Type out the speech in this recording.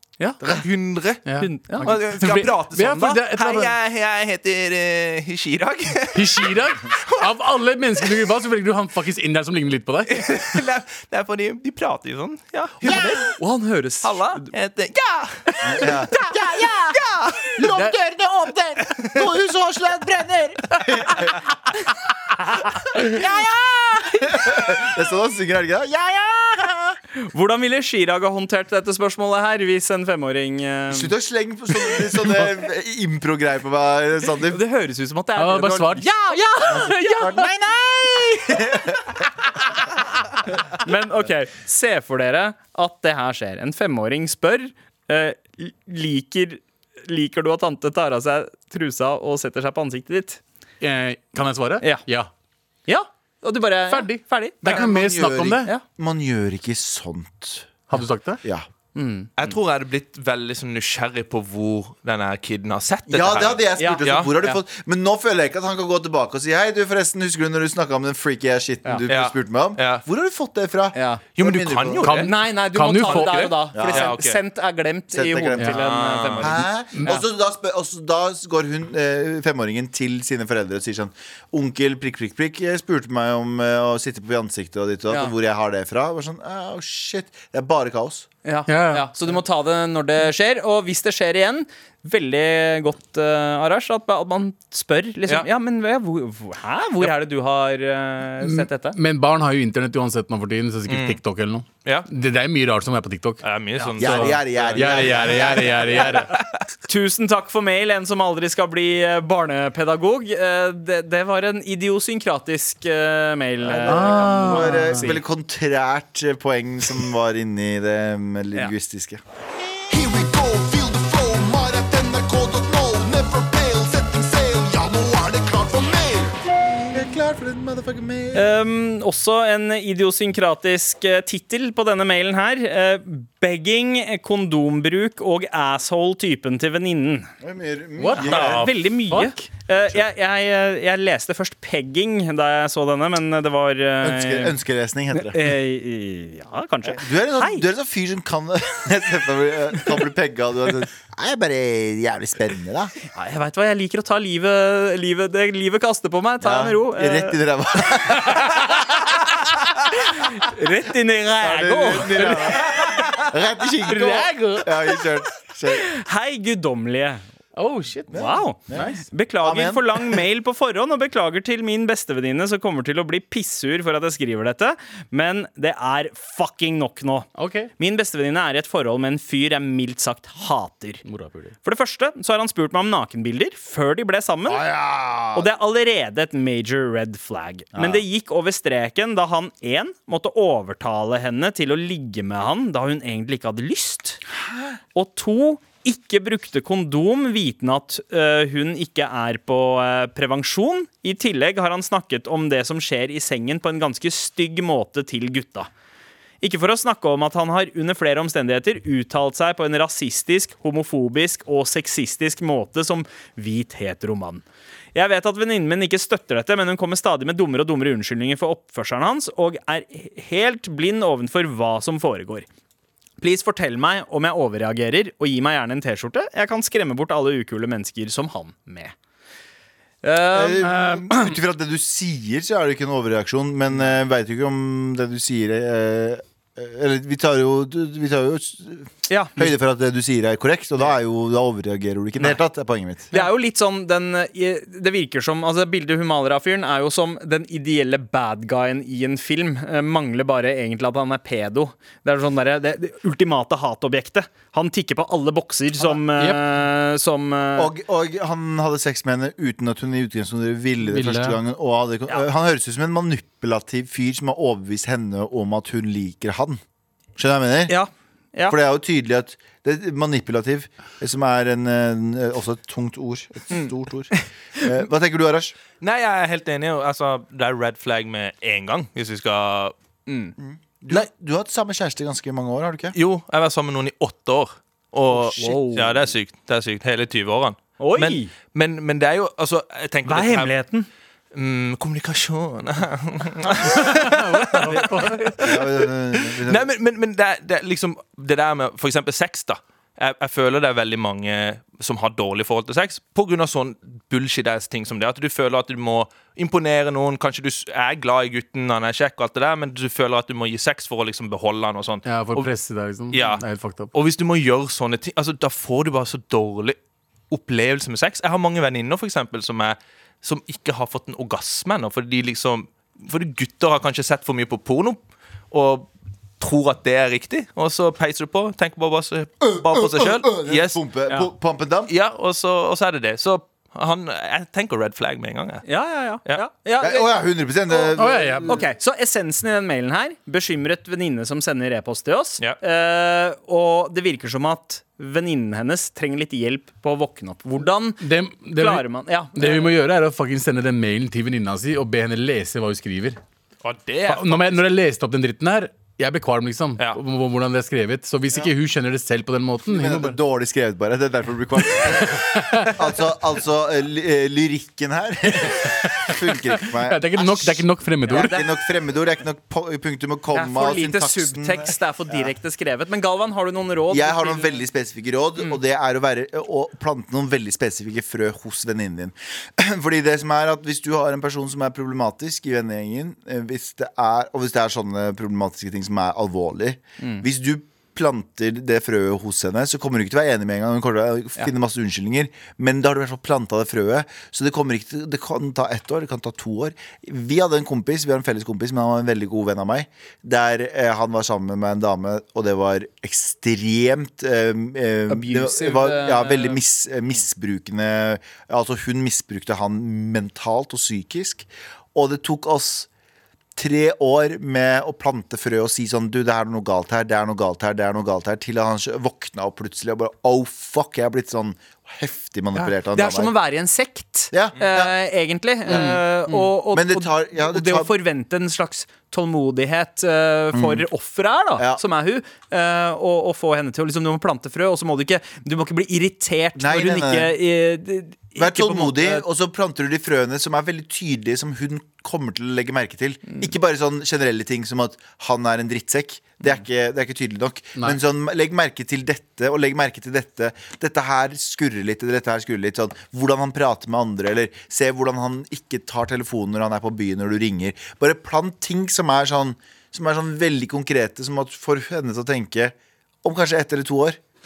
Ja. 100. Ja. hun- ja. Ok. Altså, Skal jeg prate Ja, sånn, for da? det er et eller Hei, annet- jeg, jeg heter eh, Hishirag. Hishirag? Av alle mennesker du kunne valgt, så velger du han faktisk inderen som ligner litt på deg. det er- det er fordi de prater jo sånn. Ja. Og han høres Halla. Jeg heter Ja! Ja. Ja! Lukk dørene åpne! Nordhus og Aasland brenner! Ja, ja! Det er sånn han synger, er det ikke det? Ja, ja! Hvordan ville Chirag ha håndtert dette spørsmålet her hvis en femåring eh, Slutt å slenge på sånne, sånne impro-greier på meg, Sandeep. Det høres ut som at det Ja, er bare svar. Ja, Altså, ja, ja! Nei, nei! Men OK, se for dere at det her skjer. En femåring spør eh, liker, liker du at tante tar av seg trusa og setter seg på ansiktet ditt. Eh, Kan jeg svare? Ja. Ja, og du bare Ferdig. Ja, ferdig. Det er ikke mer snakk om det. Ja. Man gjør ikke sånt. Har du sagt det? Ja. Jeg tror jeg hadde blitt veldig sånn nysgjerrig på hvor denne kiden har sett dette. Ja, det her. hadde jeg spurt også. Ja. Ja. Hvor har du Ja. fått Men nå føler jeg ikke at han kan gå tilbake og si Hei, du forresten, husker du når du snakka om den freaky ass shiten du Ja. spurte meg om? Ja. Hvor har du fått det fra? Ja. Jo, men Det du minner kan på- jo Kan- Nei, nei, du Kan må du ta få det der grep? og da. Ja. Fordi Ja, sendt, ok. sendt er glemt Sendt i er hodet glemt. til en eh, femåring. Hæ? Og så da, spør- og så da går hun eh, femåringen til sine foreldre og sier sånn Onkel prikk, prikk, prikk eh, spurte meg om eh, å sitte på i ansiktet og ditt og datt, Ja. og hvor jeg har det fra. Og var sånn, oh, shit, Det er bare kaos. Ja. Ja. Ja. Så du må ta det når det skjer. Og hvis det skjer igjen, veldig godt, uh, Arash, at, at man spør liksom Ja. Ja, men hva- hvor, hvor- hæ? hvor er det du har eh, sett dette? Men barn har jo internett uansett nå for tiden, så sikkert TikTok eller noe. Ja. Det, det er mye rart som er på TikTok. Det er mye sånn Gjerde, så- gjerde, gjerde. Gjerde, gjerde, gjerde, gjerde, gjerde. mm. Tusen takk for mail, en som aldri skal bli eh, barnepedagog. Eh, Det, det var en idiosynkratisk eh, mail. eh, Det kan var man eh, si. veldig kontrært eh, poeng som var inni det mm, linguistiske. Here we go, feel the flow, mar at nrk.no. Never fail, setting sail, ja, nå er det klart for mer. Jeg er klar for en motherfucker mail. Um, også en idiosynkratisk uh, tittel på denne mailen her. Eh, begging, kondombruk og asshole-typen til venninnen. Det er mye- mye- What the Eh, Veldig mye. fuck? Eh, jeg, jeg, jeg leste først pegging da jeg så denne, men det var eh, Ønske, ønskelesning heter det. eh, Ja, kanskje. Du er en Hei. sånn, du er en sånn fyr som kan, jeg ser for meg, kan bli pegga. Du er sånn Nei, jeg er bare jævlig spennende, da. Ja, jeg veit hva, jeg liker å ta livet, livet det livet kaster på meg. Ta Ja, det med ro. Eh, Rett i ræva. rett inn i ræga. Rett i ræva. Rett i skinka. Ja, vi kjørt. Kjørt. Hei, guddommelige. Oh, shit. Wow. Beklager Amen. for lang mail på forhånd, og beklager til min bestevenninne som kommer til å bli pissur for at jeg skriver dette, men det er fucking nok nå. Ok. Min bestevenninne er i et forhold med en fyr jeg mildt sagt hater. Morapuler. For det første så har han spurt meg om nakenbilder før de ble sammen. Og det er allerede et major red flag. Men det gikk over streken da han 1. måtte overtale henne til å ligge med han da hun egentlig ikke hadde lyst. Og 2. ikke brukte kondom vitende at øh, hun ikke er på øh, prevensjon. I tillegg har han snakket om det som skjer i sengen på en ganske stygg måte til gutta. Ikke for å snakke om at han har under flere omstendigheter uttalt seg på en rasistisk, homofobisk og sexistisk måte som hvit heteroman. Jeg vet at venninnen min ikke støtter dette, men hun kommer stadig med dummere og dummere unnskyldninger for oppførselen hans, og er helt blind ovenfor hva som foregår. Please fortell meg om jeg overreagerer, og gi meg gjerne en T-skjorte. Jeg kan skremme bort alle ukule mennesker som han med. Eh, Eh, Ut ifra det du sier, så er det ikke en overreaksjon, men uh, veit jo ikke om det du sier eh, Eller vi tar jo, vi tar jo s- ja. høyde for at det du sier, er korrekt, og da, er jo, da overreagerer du ikke. i Det hele tatt er poenget mitt. Det er jo litt sånn den, eh, Det virker som altså Bildet hun maler av fyren, er jo som den ideelle bad guyen i en film. Eh, Mangler bare egentlig at han er pedo. Det er sånn derre- det, det ultimate hatobjektet. Han tikker på alle bokser som, eh, som eh, Og, og han hadde sex med henne uten at hun i utgangspunktet ville det Ville. første gangen. Og hadde, Han høres ut som en manipulativ fyr som har overbevist henne om at hun liker han. Skjønner du hva jeg mener? Ja. ja. For det er jo tydelig at det er manipulativ, eh, som er en, en, eh, også et tungt ord. Et stort ord. Eh, Hva tenker du, Arash? Nei, jeg er helt enig. Altså, det er red flag med en gang. Hvis vi skal Du, du har hatt samme kjæreste i ganske mange år, har du ikke? Jo, jeg har vært sammen med noen i åtte år. Og, Wow. Ja, det er sykt. Det er sykt. Hele 20-årene. Oi! Men, men, men det er jo altså, jeg tenker Hva er litt her- hemmeligheten? Mm, kommunikasjon. Ja, eh, Nei, men, men, men det, er- det, er liksom, det der med for eksempel sex, da. Jeg, jeg føler det er veldig mange som har dårlig forhold til sex pga. sånn bullshit-ass ting som det. At du føler at du må imponere noen. Kanskje du s- er glad i gutten, han er kjekk, og alt det der, men du føler at du må gi sex for å liksom beholde han. og sånn Ja, for og, presse der, liksom. Ja. Det er helt fucked up. og hvis du må gjøre sånne ting, altså, da får du bare så dårlig opplevelse med sex. Jeg har mange venninner for eksempel, som, er, som ikke har fått en orgasme ennå. Fordi, liksom, fordi gutter har kanskje sett for mye på porno og tror at det er riktig. Og så peiser du på, tenker bare, bare, bare på seg sjøl. Yes. Pumpe, pu- pump and dump. Ja, og så, og så er det det. Så han, jeg tenker red flag med en gang. Jeg. Ja, ja, ja. Ja. ja. ja, Å ja, 100 det- Å, ja, ja. Ok, Så essensen i den mailen her Bekymret venninne som sender e-post til oss. Ja. Eh, og det virker som at venninnen hennes trenger litt hjelp på å våkne opp. Hvordan Det, det, klarer man Ja, det vi må gjøre, er å fucking sende den mailen til venninna si og be henne lese hva hun skriver. Og det Fa- Når jeg, når jeg leste opp den dritten her, jeg ble kvalm, liksom. Ja. om- om Hvordan det er skrevet. Så hvis ikke hun skjønner det selv på den måten Men hun må det er bare... dårlig skrevet, bare. Det er derfor det blir kvalm. altså, altså eh, ly- eh, lyrikken her funker ikke for ja, meg. det, er ikke nok, det er ikke nok Det fremmedord. er ikke nok fremmedord, det er ikke nok po- punktum og Det er komma. for og lite syntaksen. subtekst, det er for direkte skrevet. Men Galvan, har du noen råd? Jeg har noen til- veldig spesifikke råd, Mm. og det er å, være, å plante noen veldig spesifikke frø hos venninnen din. Fordi det som er at Hvis du har en person som er problematisk i vennegjengen, eh, hvis det er- og hvis det er sånne problematiske ting som er alvorlig Mm. Hvis du planter det frøet hos henne, så kommer du ikke til å være enig med en gang. Hun kommer til å finne masse unnskyldninger Men da har du i hvert fall planta det frøet. Så det, kommer ikke til, det kan ta ett år, det kan ta to år. Vi hadde en kompis, vi har en felles kompis, men han var en veldig god venn av meg. Der eh, han var sammen med en dame, og det var ekstremt eh, eh, Abusive, det var, Ja, veldig eh, mis, misbrukende Altså, hun misbrukte han mentalt og psykisk. Og det tok oss tre år med å plante frø og si sånn Du, det er noe galt her, det er noe galt her, det er noe galt her. Til han skj- våkna opp plutselig og bare Oh, fuck, jeg har blitt sånn heftig manipulert av Det en er som å dame. her. være i en sekt, Ja, Mm. eh, egentlig. Eh, og, og, Men det tar- ja, og det det tar- å Mm. forvente en slags tålmodighet eh, for offeret her, da, Ja. som er hun, eh, og, og få henne til å liksom, Du må plante frø, og så må du ikke Du må ikke bli irritert Nei, når nei, hun nei. ikke eh, d- Vær ikke på en tålmodig, måte- og så planter du de frøene som er veldig tydelige, som hun kommer til å legge merke til. Ikke bare sånn generelle ting som at han er en drittsekk. Det er ikke, det er ikke tydelig nok. Men sånn, legg merke til dette, og legg merke til dette. Dette her skurrer litt, eller dette her skurrer litt. Sånn, hvordan han prater med andre, eller se hvordan han ikke tar telefonen når han er på byen når du ringer. Bare plant ting som er sånn, som er sånn veldig konkrete, som at får henne til å tenke om kanskje ett eller to år.